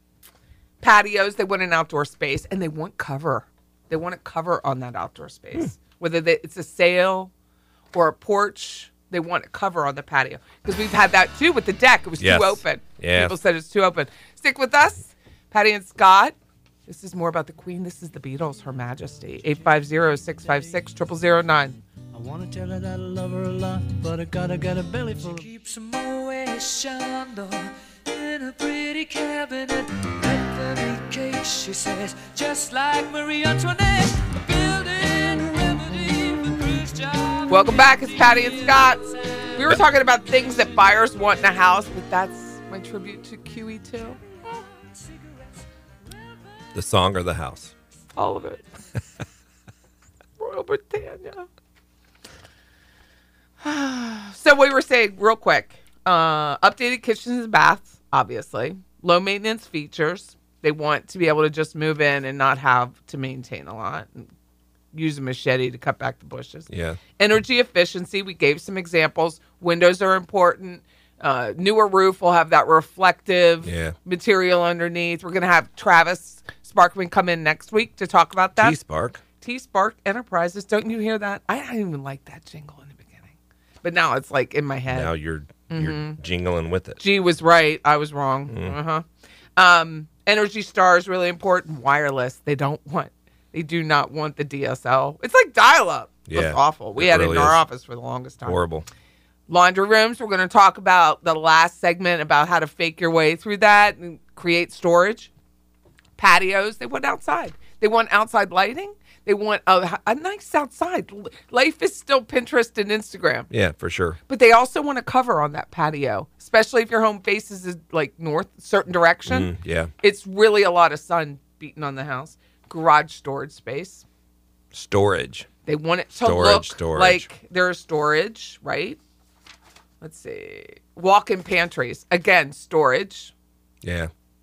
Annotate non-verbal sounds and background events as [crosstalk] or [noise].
Patios, they want an outdoor space and they want cover. They want a cover on that outdoor space. Whether they, it's a sail or a porch, they want a cover on the patio. Because we've had that too with the deck. It was Yes. too open. Yes. People said it's too open. Stick with us, Patty and Scott. This is more about the Queen. This is the Beatles, Her Majesty. 850 656 0009. I wanna tell her that I love her a lot, but I gotta get a belly full. She keeps a Moet Chandon in a pretty cabinet. Anthony cake, she says, just like Marie Antoinette. A building a remedy for Khrushchev. Welcome back. It's Patty and Scott. We were talking about things that buyers want in a house, but that's my tribute to E QE2. The song or the house? All of it. Royal Britannia. [sighs] so we were saying real quick, uh, updated kitchens and baths, obviously. Low maintenance features. They want to be able to just move in and not have to maintain a lot. And use a machete to cut back the bushes. Yeah. Energy efficiency, we gave some examples. Windows are important. Uh, newer roof will have that reflective Yeah. material underneath. We're going to have Travis Sparkman come in next week to talk about T that. Spark. T Spark Enterprises. Don't you hear that? I didn't even like that jingle in the beginning. But now it's like in my head. Now you're you're Mm-hmm. jingling with it. G was right. I was wrong. Mm. Uh huh. Um, Energy Star is really important. Wireless. They don't want. They do not want the DSL. It's like dial up. Yeah, it's awful. We it had really it in our is. office for the longest time. Horrible. Laundry rooms. We're going to talk about the last segment about how to fake your way through that and create storage. Patios. They want outside. They want outside lighting. They want a, a nice outside. L- Life is still Pinterest and Instagram Yeah, for sure. but they also want a cover on that patio, especially if your home faces is like north, certain direction. Mm, yeah. It's really a lot of sun beating on the house. Garage storage space. Storage. They want it to Storage, look storage. like there's storage, right? Let's see. Walk-in pantries. Again, storage. Yeah.